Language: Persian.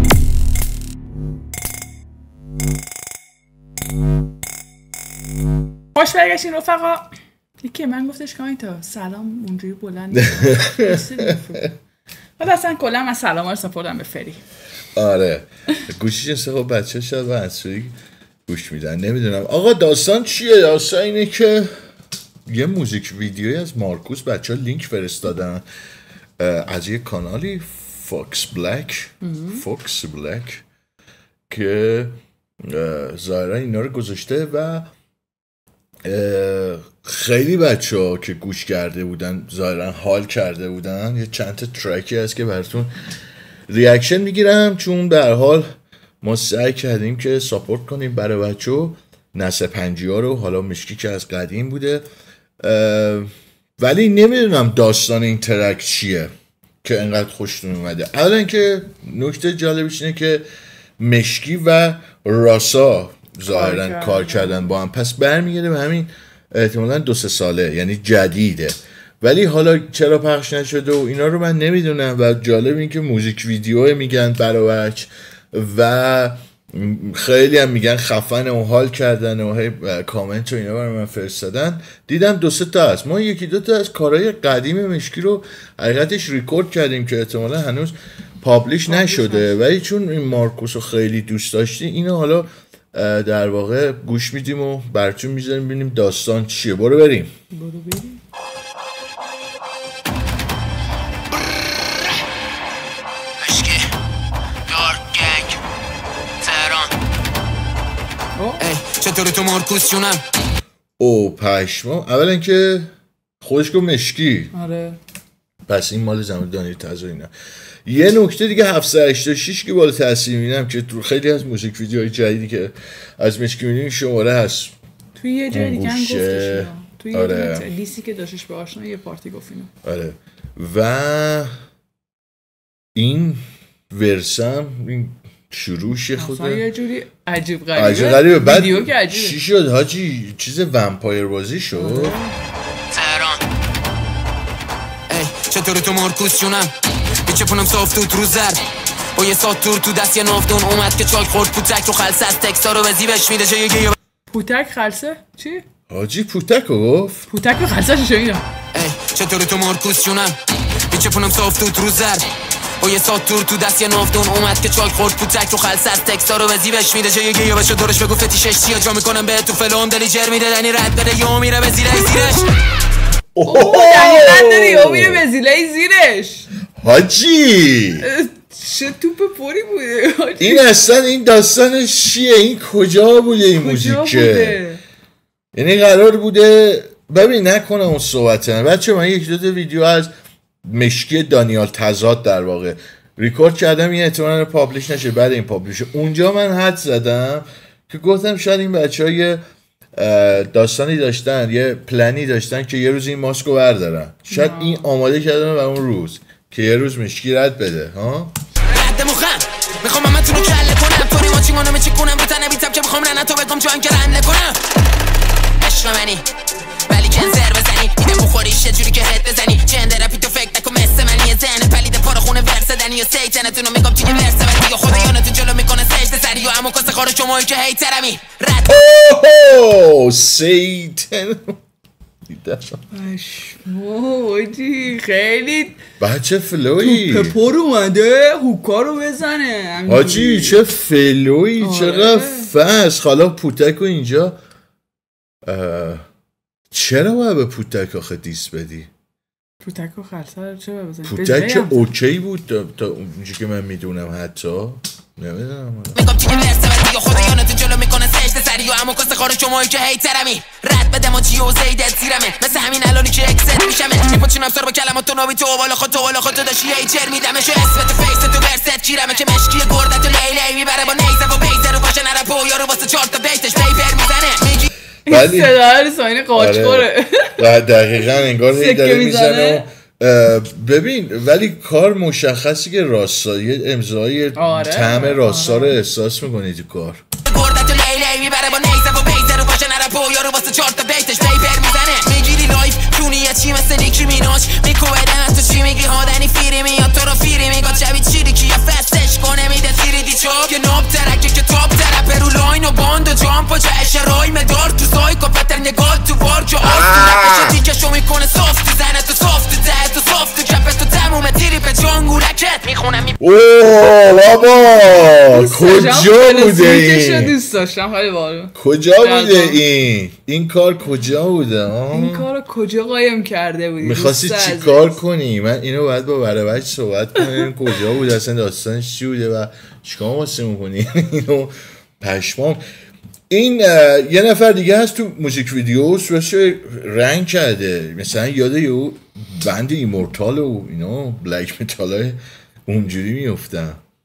خوش برگشتین رفقا. یکی من گفتش که تا سلام اونجوری بلند حالا اصلا کلا من سلام رو سپردم به فری. آره. گوشیش خب بچه شد و انسوی گوش میدن. نمی‌دونم. آقا داستان چیه؟ داستان اینه که یه موزیک ویدیوی از مارکوس بچه ها لینک فرستادن. از یه کانالی فوکس بلک. فوکس بلک که ظاهرا اینا رو گذاشته و خیلی بچه ها که گوش کرده بودن ظاهرا حال کرده بودن یه چند ترکی هست که براتون ریاکشن می‌گیرم. چون در حال ما سعی کردیم که ساپورت کنیم برای بچه ها نسل پنجی ها رو. حالا مشکی که از قدیم بوده. ولی نمی‌دونم داستان این ترک چیه که انقدر خوشتون اومده. اولا که نکته جالبش اینه که مشکی و راسا ظاهرا کار کردن. با هم. پس برمیگرده به همین احتمالا دو سه ساله یعنی جدیده. ولی حالا چرا پخش نشده و اینا رو من نمی‌دونم و جالب این که موزیک ویدیو میگن برابرچ و خیلی هم میگن خفن و حال کردن و کامنت و اینا برای من فرستادن. دیدم دو سه تا هست. ما یکی دو تا از کارهای قدیم مشکی رو حقیقتش ریکورد کردیم که احتمالا هنوز پابلیش نشده. ولی چون این مارکوس رو خیلی دوست داشتی اینو حالا در واقع گوش میدیم و برچون می‌ذاریم ببینیم داستان چیه. برو بریم. برو بریم. چطوری تو مارکوس جونم؟ او پشما. اولا که خودش گفت مشکی. آره. پس این مال زمان دانیل تزا اینا. یه نکته دیگه 786 که بالا تاثیر میدم که تو خیلی از موزیک ویدیوهای جدیدی که از مشکی میدیم شماره هست. توی یه جای دیگه هم. گفتش توی یه آره. آره. لیستی که داشتش به آشنا یه پارتی گفت اینو. آره. و این ورسم این شروعش خود یه جوری عجیب غریبه. عجیب غریبه. بعد ویدیو که عجیبه. چی شد؟ حاجی چیز ومپایر بازی شد. تهران. ای چطوری تو مارکوس جونم؟ میچپونم صاف دود رو زرد با یه سات دور تو دست یه نافدون اومد که چاک خورد پوتک رو خلصه. از تکسا رو به زیبش میده جای یه پوتک خلصه؟ چی؟ حاجی پوتک رو گفت. پوتک رو خلصه شنیدم؟ ای چطوری تو مارکوس جونم؟ میچپونم صاف دود رو زرد با یه سات دور تو دست یه نافدون اومد که چاک خورد پوتک رو خلصه. از تکسا رو به زیبش میده جای یه باشه دورش بگو فتیشش چیه. جا می‌کنم به تو فلان. دلی جر میده دنی رد بده. یا میره به زیرش زیرش. اوه دقیقا داری یا میره به زیله زیرش. حاجی چه توپ پری بوده حاجی. این اصلا این داستانش چیه این کجا بوده این موزیکه یعنی قرار بوده ببین نکنه اون صحبت بچه من یک دو ویدیو از مشکی دانیال تزاد در واقع. ریکورد کردم این احتمالا پابلیش نشه. بعد این پابلیش. اونجا من حد زدم که گفتم شاید این بچه های داستانی داشتن یه پلنی داشتن که یه روز این ماسکو بردارن. شاید این آماده کردن و اون روز. که یه روز مشکی رد بده ها؟ رد مخم. می‌خوام همه رو کله کنم. طوری ماچی منو میچکونم رو تنه بیتم که می‌خوام رنه تو بگم جان که رنده کنم. عشق منی. ولی کنزر بزنی. دیدم بخوریش یه جوری که هد بزنی. چند رپی تو فکر نکن مثل من. یه زن پلید پارا خونه ورس دنی و سیتنتونو میگم توی ورس و دیگه خدایانتون جلو می‌کنه سجد سری و اما کس خار شمایی که هیترمی. رد. اوه سیتن دیدم. پشمو حاجی خیلی بچه فلوی پپر اومده هوکا رو بزنه. حاجی چه فلوی آره. چقدر فس حالا پوتک و اینجا. اه، چرا باید به پوتک آخه دیس بدی؟ پوتک و خلصه رو چه بزنی؟ پوتک اوکی بود تا, تا اونجا که من می‌دونم حتی. نمی‌دونم میگم توی ورس و دیگه خدایانتون جلو می‌کنه سجد سری و اما کس خار شمایی که هیترمی. رد بده ما جیو زیدت زیرمه. مثل همین الانی که اکست میشمه. میپاچونم سر با کلمات تو نابی تو بالا خود تو بالا خود تو داشتی هیچر میدمش اسم تو فیس تو ورست گیرمه. که مشکی گردت و لیلی می‌بره با نیزه و بیزه رو باشه نره پو یارو واسه چهار تا بیتش پیپر می‌زنه. میگی صدا رو ساین قاچخوره و دقیقا انگار هی داره می‌زنه. ببین ولی کار مشخصی که راستا یه امضای آره، طعم راستا رو آره. احساس می‌کنی تو کار. بردت و لیلی می‌بره با نیزه و بیزه رو باشه نره و یارو واسه چهار تا بیتش پیپر می‌زنه. می‌گیری لایف چونیه چی مثل نیکی میناش میکوبه دهن تو چی میگی؟ هادنی فیری میاد تو رو فیری میگاد. شبی چیری که یا فستش کنه میده تیری دی چاپ. که ناب ترکه که تاپ ترپه رو لاین و باند و جامپ و جهش رای مدار تو سایکو پتر نگاه تو بار که آف تو نکشه دیگشو می‌کنه. صاف اوه بابا کجا. بوده این؟ دوست داشتم خیلی کجا. بوده این؟ این کار کجا بوده؟ این؟ کار رو کجا قایم کرده بودی؟ می‌خواستی چی. کار کنی؟ من اینو باید با برابرش صحبت کنیم. کجا بوده؟ اصلا داستانش چی بوده؟ و چیکار واسه می‌کنی اینو پشمام. این یه نفر دیگه هست تو موزیک ویدیو سوش رنگ کرده. مثلا یاد یه بند ایمورتال و اینا بلک متال اونجوری